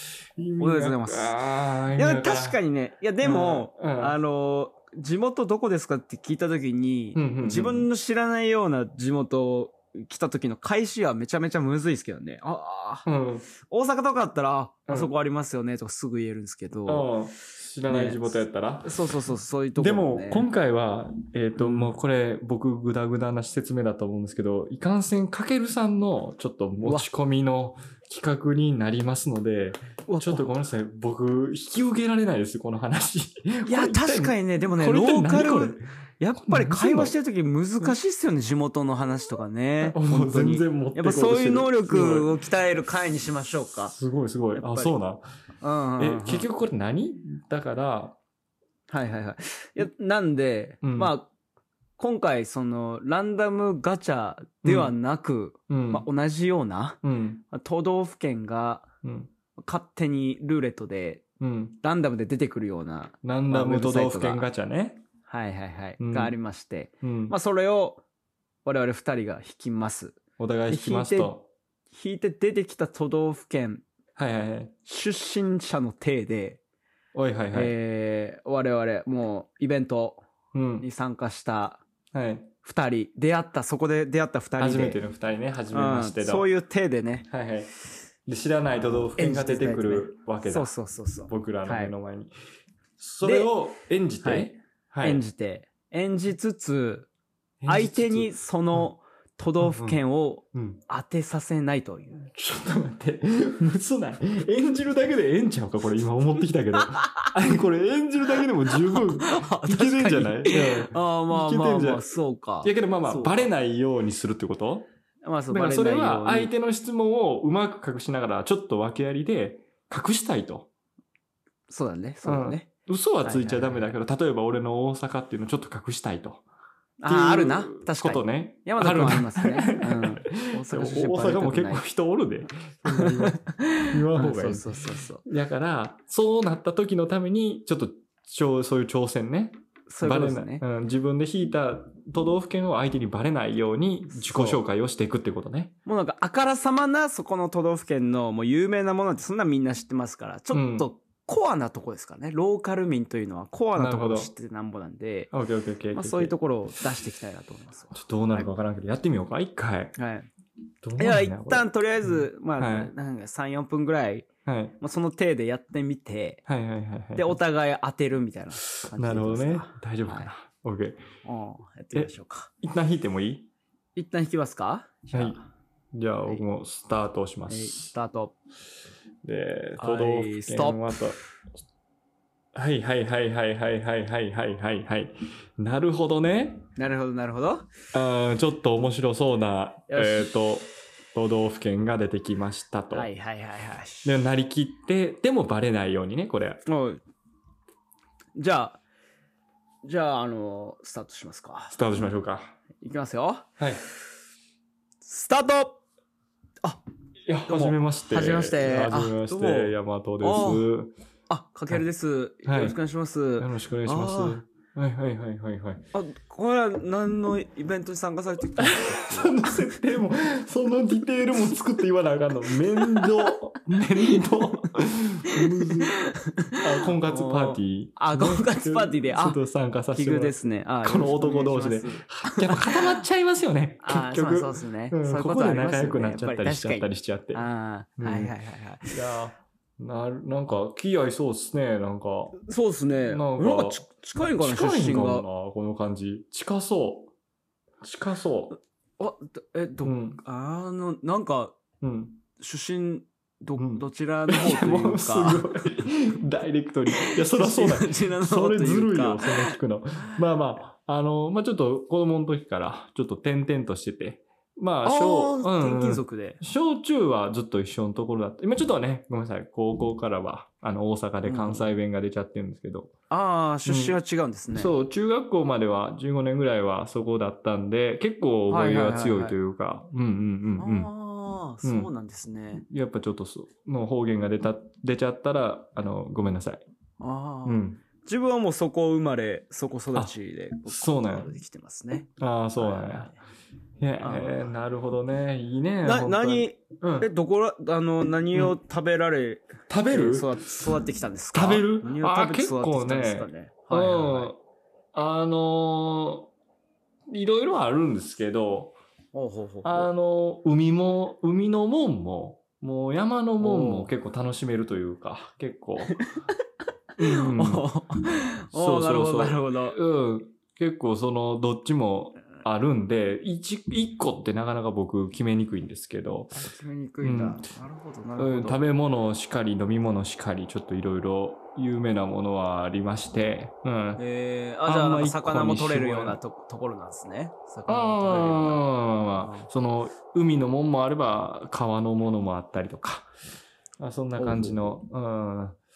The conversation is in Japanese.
おーーおめでとうございますあーい意味やわらん確かにねいやでも、うんうんあの地元どこですかって聞いた時に、うんうんうん自分の知らないような地元来た時の返しはめちゃめちゃむずいですけどね。あうあん大阪とかだったら、うんあそこありますよねとかすぐ言えるんですけど、うん知らない地元やったら、そうそうそうそういうとこでろもね今回は、えっとうんもうこれ僕グダグダな説明だと思うんですけどいかんせんかけるさんのちょっと持ち込みの企画になりますのでうわちょっとごめんなさい僕引き受けられないですこの話いや確かににねでもねこれロ一体ーカ何これルやっぱり会話してる時難しいっすよね地元の話と かねもう本当全に然持ってやっこぱとしてそういう能力をを鍛える会にしましょうか。すごいすごいやっぱありそうなんうんうんうえん結局これ何だからはいはいはい。いや、なんで、うんまあ、今回、その、ランダムガチャではなく、うん、まあ、同じような、うん都道府県がうん勝手にルーレットで、うんランダムで出てくるような、ランダム都道府まあウェブサイト県がガチャね、はいはいはい、うんがありまして、うんまあ、それを、我々二人が引きます。お互い引きます引いてと引いて出てきた都道府県、はいはいはい出身者の体で、おいはいはい。えー、我々、もう、イベントうん。に参加した、はい。 2人出会ったそこで出会った2人で初めての2人ね初めましてうん、だ、そういう体でねはいはい、で知らない都道府県が出てくるわけだそうそうそうそう、僕らの目の前に、それを演じて、はいはい演じて演じつつ演相じつつ手にその都道府県をうん、当てさせない という、ちょっと待って、むずない。演じるだけでええんちゃうかこれ今思ってき たけど。あこれ演じるだけでも十分いけるんじゃないうんいああまあまいけてあんじまゃあんそうかやけどまあまそあ、うかバレないようにするってことまあそだうからそれはバレないよ相うに手の質問をうまく隠しながら、ちょっと訳ありで隠したいと。そうだねそうだね、嘘はついちゃダメだけど、例えば俺の大阪っていうのをちょっと隠したいと。あああるな確こかとにね。山田君は ありますね、あうるん、な大でも阪大出身バレた阪くも結ない構人おる で。そんな言わん言わん方がいうんい。そうそうそうそうだから、そうなった時のために、ちょっと、ちょうそういう挑戦ね。そういうことですバレないね、うん。自分で引いた都道府県を相手にバレないように自己紹介をしていくってことね。もうなんかあからさまなそこの都道府県のもう有名なものってそんなみんな知ってますからちょっとコアなとこですからね、ローカル民というのはコアなとこなるろほど知ってなんぼなんで、オッケーオッケーオッケー。まあ、そういうとこ。ころを出していきたいなと思いますちょっとどうなるかわからんけど、やってみようか、一回。はい、どういなやる一かなこれ旦とりあえず、まあ、はいなんか34分ぐらい、はい。まあ、その手でやってみてはいはいはいはい。でお互い当てるみたいな感じでなるほどいいねですか。大丈夫かはな。オッケー。うんやってみましょうか一旦引いてもいい一旦引きますかじゃあはいじゃあ、はい僕もスタートをしまえいすス。タートで、は都い道府ストップ県はと。はいはいはいはいはいはいはいはいはいはい。なるほどね。なるほどなるほどあーちょっと面白そうな、よしえっ、と、都道府県が出てきましたと。はいはいはいはいで、なりきって、でもバレないようにね、これ。はい。じゃあ、じゃあ、あの、スタートしますかス。タートしましょうか。いきますよ。はい。スタートいや、どうもはじめまして。はじめましてはじめまあしどうもて、ヤマトです。あ、かけるです。はいよろしくお願いします。よろしくお願いします。はいはいはいはいはい。あ、これは何のイベントに参加されてきたんですかその設定も、そのディテールも作って言わなあかんの。面倒。面倒。むずいあ、婚活パーティー。 あ、婚活パーティーで、ちょあっ、と参加させ奇てもら遇でって。すね。あこの男同士でよろしくお願いしますやっぱ固まっちゃいますよね。あ、 結そうそう局。ですね。うんそういうここことあでります仲よね。良くなっちゃったりしちゃったやぱりしちゃって。い確かにああ、うんはいはいはいはい。やーなる、なんか、気合いそうっすね、なんか。そうですね。ななんんかかち近いんかな、近い出ん身かもな、が。この感じ。近そう。近そあ、どえ、う。どう、ん。あの、なんか、うん。出身ど、うんどちらの い方とや、いもううす か。ごい。ダイレクトに。いや、そりゃそうだ。どちらの方そとれずいるういかよ、。それ聞くの。まあまあ、あの、まあちょっと子供の時から、ちょっと点々としてて、まあ、小、ああ、転勤うん族で。小中はずっと一緒のところだった。今ちょっとね、ごめんなさい、高校からは、あの、大阪で関西弁が出ちゃってるんですけど、ああ、出身は違うんですね。そう、中学校までは15年ぐらいはそこだったんで、結構思い入れは強いというか、うんうんうんうん。ああ、そうなんですね。やっぱちょっとそう、の方言が出た、出ちゃったら、あの、ごめんなさい。あうあ、ん。自分はもうそこ生まれ、そこ育ちで、僕そうなんやここまで来てますね。ああ、そうなんはいはいやは。へえあーなるほどね。いいね。い本な、当に何、うんえ、どこら、あの、何を食べられ、食べる育育ってきたんですか食べる何を食べて育ってきたんですかね。うはいはいはいん。あのー、いろいろあるんですけど、ほうほうほうほう。あのー海も、海のもんも、もう山のもんおもう結構楽しめるというか、結 構。うんおーそおーうなるそうほそうど、なるほど。うん。結構その、どっちもあるんで、一、一個ってなかなか僕決めにくいんですけど、決めにくいんだ。うんなるほど、なるほど。うん、食べ物しかり飲み物しかりちょっといろいろ有名なものはありまして、うん、えー、あ、じゃあ、あんなまんか一個に魚も取れるようなとところなんですね。あ魚も取れるような。あーその海のもんもあれば川のものもあったりとかあそんな感じの、うん、